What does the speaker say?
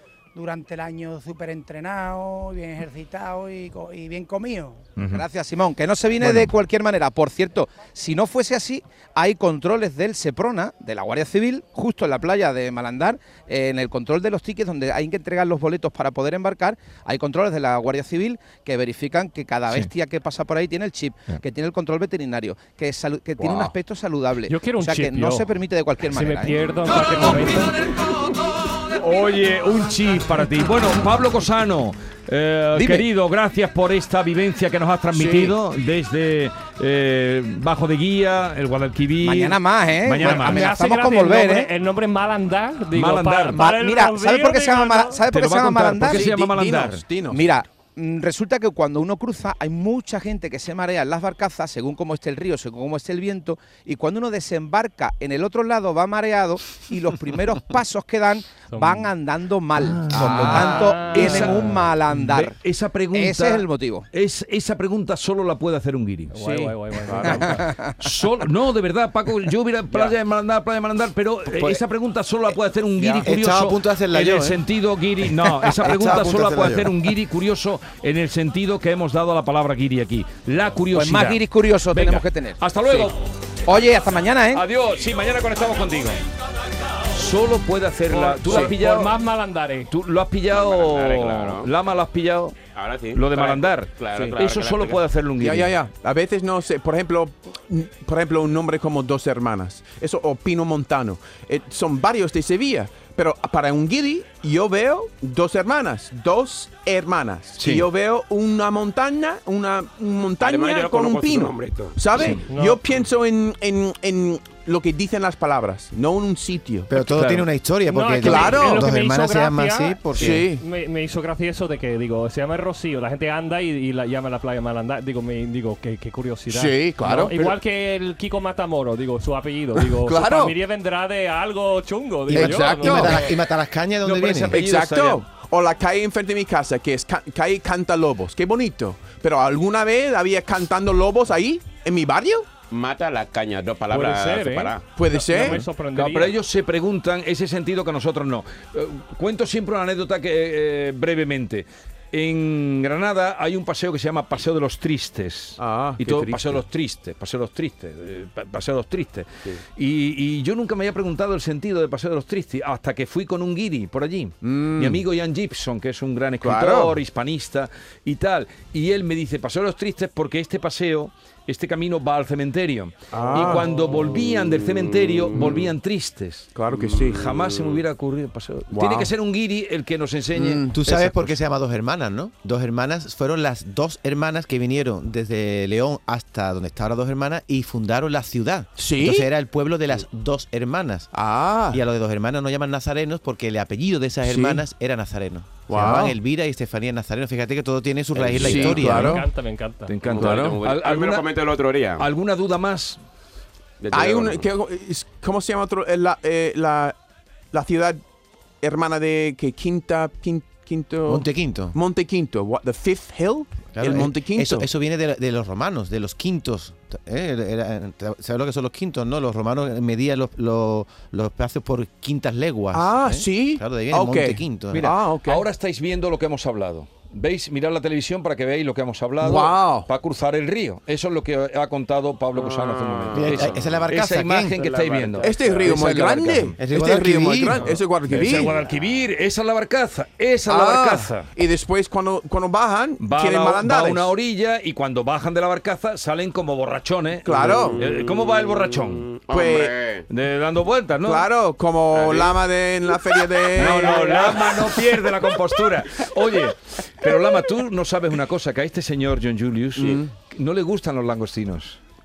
durante el año súper entrenados, bien ejercitados y, co- y bien comidos. Gracias, Simón. Que no se viene de cualquier manera. Por cierto, si no fuese así, hay controles del Seprona, de la Guardia Civil, justo en la playa de Malandar, eh, en el control de los tickets, donde hay que entregar los boletos para poder embarcar. Hay controles de la Guardia Civil que verifican que cada Sí. bestia que pasa por ahí tiene el chip, Ya. que tiene el control veterinario, que, es salu- que tiene un Guau. aspecto saludable. Yo quiero un O sea, que chip, no yo. se permite de cualquier Si me manera. ¿eh? pierdo en cualquier momento. Eh, Oye, un chip para ti. Bueno, Pablo Cosano, eh, Dime. querido, gracias por esta vivencia que nos has transmitido desde eh, Bajo de Guía, el Guadalquivir. Mañana más, ¿eh? Mañana más. Me hace Amenazamos con gracia el volver, nombre- ¿eh? El nombre es Malandar. Digo, Malandar. pa- Ma- para el Mira, Rocío, ¿sabes por qué se llama, digo, Ma- no. ¿sabes por Te qué lo se va a llama contar, ¿por Malandar? qué se Sí, llama di- Malandar? dinos, dinos. Mira, mm, resulta que cuando uno cruza hay mucha gente que se marea en las barcazas según cómo esté el río, según cómo esté el viento, y cuando uno desembarca en el otro lado va mareado y los primeros pasos que dan van andando mal. Ah. Por lo tanto, Esa- tienen un mal andar. Ve, Esa pregunta. Ese es el motivo. es- esa pregunta solo la puede hacer un guiri. Guay, guay, guay, guay, guay. Solo- no, de verdad, Paco, yo hubiera playa de Malandar, playa de Malandar, pero eh, Pues- esa pregunta solo la puede hacer un guiri Estaba curioso. a punto de hacerla en yo, el ¿eh? sentido guiri. No, esa Estaba a pregunta punto de solo la puede hacerla hacer yo. un guiri curioso en el sentido que hemos dado a la palabra guiri aquí. La curiosidad. Pues más guiris curiosos Venga, tenemos que tener. Hasta luego. Oye, hasta mañana, ¿eh? Adiós. Sí, mañana conectamos contigo. solo puede hacerla. Por- Tú la has por- pillado. Por más mal andaré. Tú lo has pillado. Por malandar, claro. Lama lo has pillado. Ahora sí. Lo de Claro, malandar. Claro, Sí. claro, Eso que la solo explica- puede hacerlo un Ya, guiri. ya, ya. A veces no sé. Por ejemplo, mm, por ejemplo, un nombre como Dos Hermanas. Eso, o Pino Montano. Eh, son varios de Sevilla. Pero para un guiri, yo veo dos hermanas. Dos hermanas. Sí. Y yo veo una montaña, una un Además, yo montaña no con un conozco su pino. nombre, esto. ¿Sabes? No. Yo pienso en, en, en lo que dicen las palabras, no en un sitio. Pero todo Claro. tiene una historia, No, porque es que claro. dos, lo que me hizo hermanas se llaman gracia- así porque... Sí. Me, me hizo gracia eso de que, digo, se llama Rocío, la gente anda y, y la llama a la playa Malandar. Digo, me, digo qué, qué curiosidad. Sí, claro, ¿No? Igual que el Kiko Matamoro, digo, su apellido. Digo, su Claro. familia vendrá de algo chungo. Y, Digo, yo, Exacto. ¿no? Matalas- y Matalascaña, ¿de dónde No, pero viene? ese apellido Exacto. estaría- O la calle enfrente de mi casa, que es ca- calle Cantalobos. Qué bonito. Pero alguna vez había cantando lobos ahí, en mi barrio. Mata la caña, dos palabras Puede ser, ¿eh? separadas. Puede No- ser. no me Claro, sorprendería. pero ellos se preguntan ese sentido que nosotros no. Eh, Cuento siempre una anécdota que eh, brevemente. En Granada hay un paseo que se llama Paseo de los Tristes. Ah, y qué todo triste. Paseo de los Tristes, Paseo de los Tristes, eh, pa- Paseo de los Tristes. Y, y yo nunca me había preguntado el sentido de Paseo de los Tristes hasta que fui con un guiri por allí. Mi amigo Ian Gibson, que es un gran escritor, Mm. Claro. hispanista y tal. Y él me dice, paseo de los tristes porque este paseo, este camino va al cementerio. Ah. Y cuando volvían del cementerio, volvían tristes. Mm. Claro que sí. Jamás se me hubiera ocurrido el paseo. Wow. Tiene que ser un guiri el que nos enseñe. Mm. Tú sabes esas por qué cosas. se llama Dos Hermanas, ¿no? Dos Hermanas fueron las dos hermanas que vinieron desde León hasta donde está ahora Dos Hermanas y fundaron la ciudad. ¿Sí? Entonces era el pueblo de las Dos Hermanas. Ah. Y a los de Dos Hermanas no llaman nazarenos porque el apellido de esas Sí. hermanas era nazareno. Se Guau. Eh, llamaban Elvira y Estefanía Nazareno. Fíjate que todo tiene su raíz en la Sí, historia. ¿eh? claro. ¿no? Me encanta, me encanta. Te Muy encanta. bonito, ¿no? muy bonito. Al- A mí me lo ¿Alguna, comenté el otro día. alguna duda más? Desde Hay luego. un. que- es- ¿Cómo se llama otro? Eh, La, eh, la, la ciudad hermana de. que Quinta. Quin- quinto. Monte Quinto. Monte Quinto. What, ¿The Fifth Hill? Claro, el eh, Monte Quinto. Eso, eso viene de, de los romanos, de los quintos. ¿eh? Era- ¿Sabes lo que son los quintos? no? Los romanos medían los, los, los espacios por quintas leguas. Ah, ¿eh? sí. Claro, de ahí viene Ok. Monte Quinto. Mira, Ah, ok. ahora estáis viendo lo que hemos hablado. ¿Veis? Mirad la televisión para que veáis lo que hemos hablado Guau. para cruzar el río. Eso es lo que ha contado Pablo Cosano hace un Ah. momento. Mira, esa es la barcaza, Esa imagen ¿quién? que estáis viendo. Este río Esa muy es la grande. barcaza. Es Es de este río muy Guadalquivir. grande. Es el Esa es Guadalquivir. Guadalquivir, esa es la barcaza, esa es la Ah, barcaza. Y después cuando, cuando bajan, Va a, tienen la- va a malandares. una orilla y cuando bajan de la barcaza salen como borrachones. Claro. Eh, ¿Cómo va el Mm. borrachón? Hombre. De- dando vueltas, ¿no? Claro, como Así. lama de, en la feria de... No, no, Lama no pierde la compostura. Oye, pero Lama, tú no sabes una cosa, que a este señor John Julius no le gustan los langostinos.